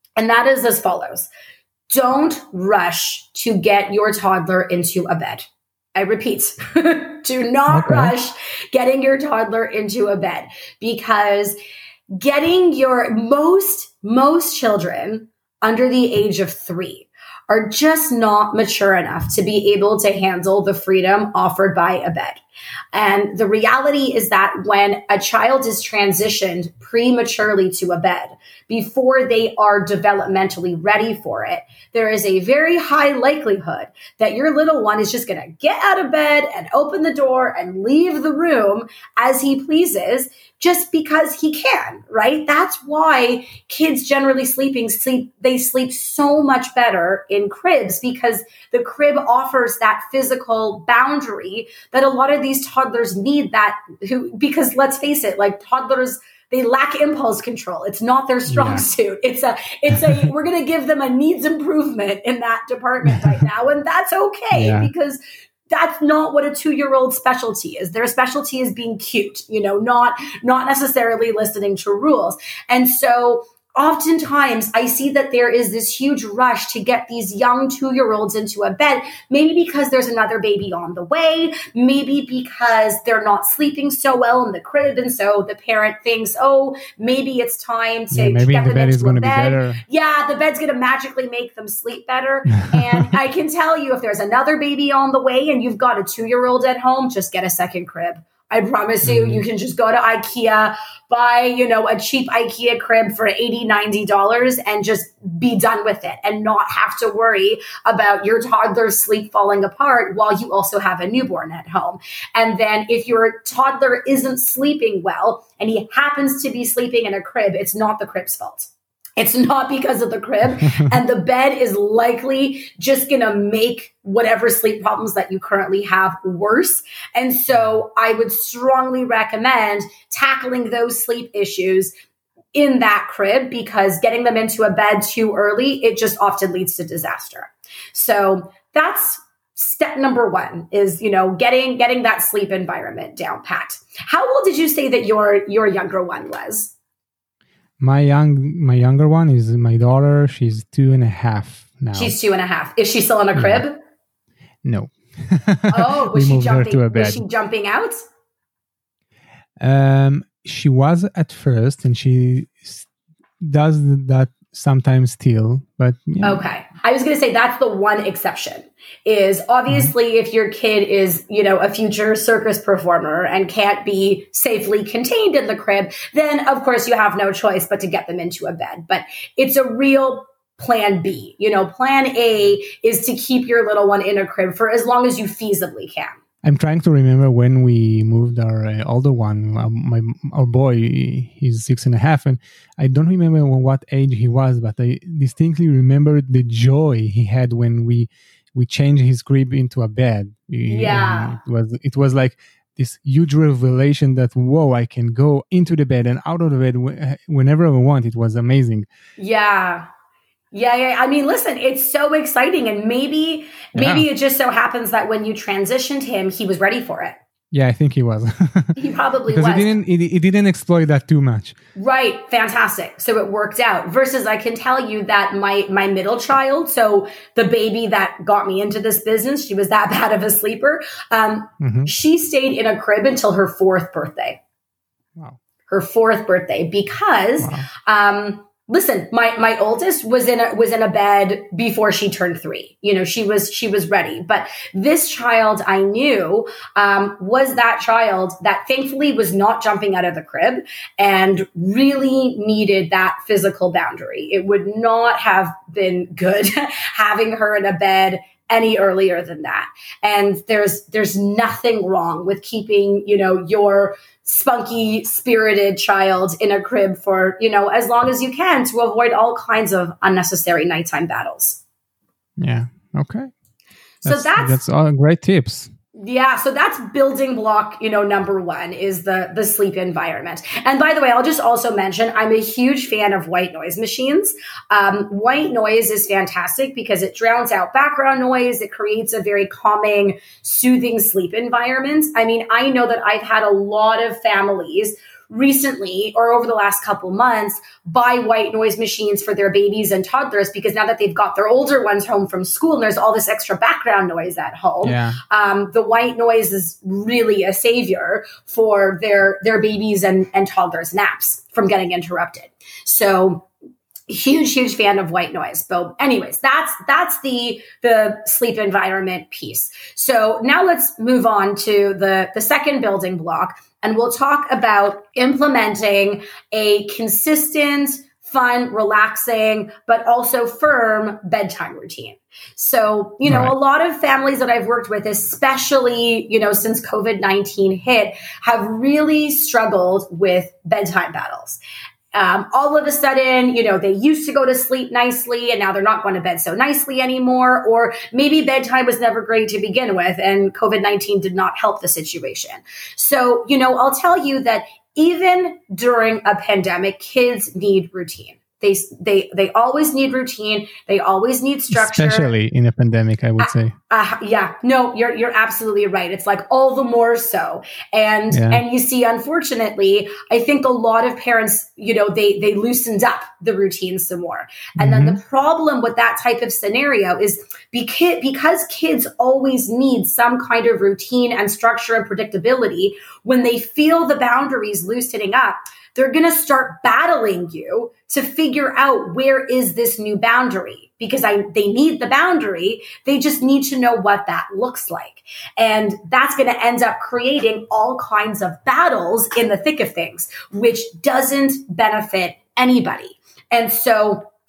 And that is as follows. Don't rush to get your toddler into a bed. I repeat, do not okay. rush getting your toddler into a bed because getting your most, most children under the age of three are just not mature enough to be able to handle the freedom offered by a bed. And the reality is that when a child is transitioned prematurely to a bed, before they are developmentally ready for it, there is a very high likelihood that your little one is just going to get out of bed and open the door and leave the room as he pleases just because he can, right? That's why kids generally sleeping sleep, they sleep so much better in cribs because the crib offers that physical boundary that a lot of these toddlers need that who, because let's face it, like toddlers, they lack impulse control. It's not their strong yeah. suit. It's a, it's a, we're going to give them a needs improvement in that department right now. And that's okay yeah. because that's not what a two year old specialty is. Their specialty is being cute, you know, not, not necessarily listening to rules. And so oftentimes I see that there is this huge rush to get these young two year olds into a bed, maybe because there's another baby on the way, maybe because they're not sleeping so well in the crib. And so the parent thinks, oh, maybe it's time to yeah, maybe get the bed is going to be better. Yeah, the bed's going to magically make them sleep better. and I can tell you if there's another baby on the way and you've got a two year old at home, just get a second crib. I promise you, you mm-hmm. can just go to IKEA, buy, you know, a cheap IKEA crib for 80, 90 dollars and just be done with it and not have to worry about your toddler's sleep falling apart while you also have a newborn at home. And then if your toddler isn't sleeping well and he happens to be sleeping in a crib, it's not the crib's fault. It's not because of the crib. and the bed is likely just going to make whatever sleep problems that you currently have worse. And so I would strongly recommend tackling those sleep issues in that crib because getting them into a bed too early, it just often leads to disaster. So that's step number one is you know getting getting that sleep environment down pat how old did you say that your your younger one was my young, my younger one is my daughter. She's two and a half now. She's two and a half. Is she still in a crib? No. oh, was she jumping? Was she jumping out? Um, she was at first, and she does that sometimes still, but okay. I was going to say that's the one exception. Is obviously if your kid is you know a future circus performer and can't be safely contained in the crib, then of course you have no choice but to get them into a bed. But it's a real plan B. You know, plan A is to keep your little one in a crib for as long as you feasibly can I'm trying to remember when we moved our uh, older one, uh, my our boy. He's six and a half, and I don't remember what age he was, but I distinctly remember the joy he had when we we changed his crib into a bed. Yeah, it was it was like this huge revelation that whoa, I can go into the bed and out of the bed whenever I want. It was amazing. Yeah, yeah, yeah. I mean, listen, it's so exciting. And maybe, maybe yeah. it just so happens that when you transitioned him, he was ready for it. Yeah, I think he was. he probably because was. He didn't, he, he, didn't exploit that too much. Right. Fantastic. So it worked out. Versus I can tell you that my, my middle child, so the baby that got me into this business, she was that bad of a sleeper. Um, mm-hmm. she stayed in a crib until her fourth birthday. Wow. Her fourth birthday because, wow. um, listen my my oldest was in a was in a bed before she turned three. You know she was she was ready. But this child i knew um, was that child that thankfully was not jumping out of the crib and really needed that physical boundary. It would not have been good having her in a bed any earlier than that. And there's there's nothing wrong with keeping you know your spunky spirited child in a crib for you know as long as you can to avoid all kinds of unnecessary nighttime battles. Yeah. Okay. That's, so that's that's all great tips yeah, so that's building block, you know, number one is the the sleep environment. And by the way, I'll just also mention I'm a huge fan of white noise machines. Um, white noise is fantastic because it drowns out background noise. It creates a very calming, soothing sleep environment. I mean, I know that I've had a lot of families recently or over the last couple months buy white noise machines for their babies and toddlers because now that they've got their older ones home from school and there's all this extra background noise at home, yeah. um, the white noise is really a savior for their their babies and, and toddlers naps from getting interrupted. So huge huge fan of white noise but anyways that's that's the the sleep environment piece so now let's move on to the the second building block and we'll talk about implementing a consistent fun, relaxing, but also firm bedtime routine. So, you know, right. a lot of families that I've worked with, especially, you know, since COVID 19 hit, have really struggled with bedtime battles um, all of a sudden, you know, they used to go to sleep nicely and now they're not going to bed so nicely anymore. Or maybe bedtime was never great to begin with and COVID 19 did not help the situation. So, you know, I'll tell you that even during a pandemic, kids need routine. They they they always need routine. They always need structure. Especially in a pandemic, I would uh, say. Uh, yeah, no, you're you're absolutely right. It's like all the more so. And yeah. and you see, unfortunately, I think a lot of parents, you know, they they loosened up the routine some more. And mm-hmm. then the problem with that type of scenario is because because kids always need some kind of routine and structure and predictability. When they feel the boundaries loosening up they're going to start battling you to figure out where is this new boundary because I, they need the boundary. They just need to know what that looks like. And that's going to end up creating all kinds of battles in the thick of things, which doesn't benefit anybody. And so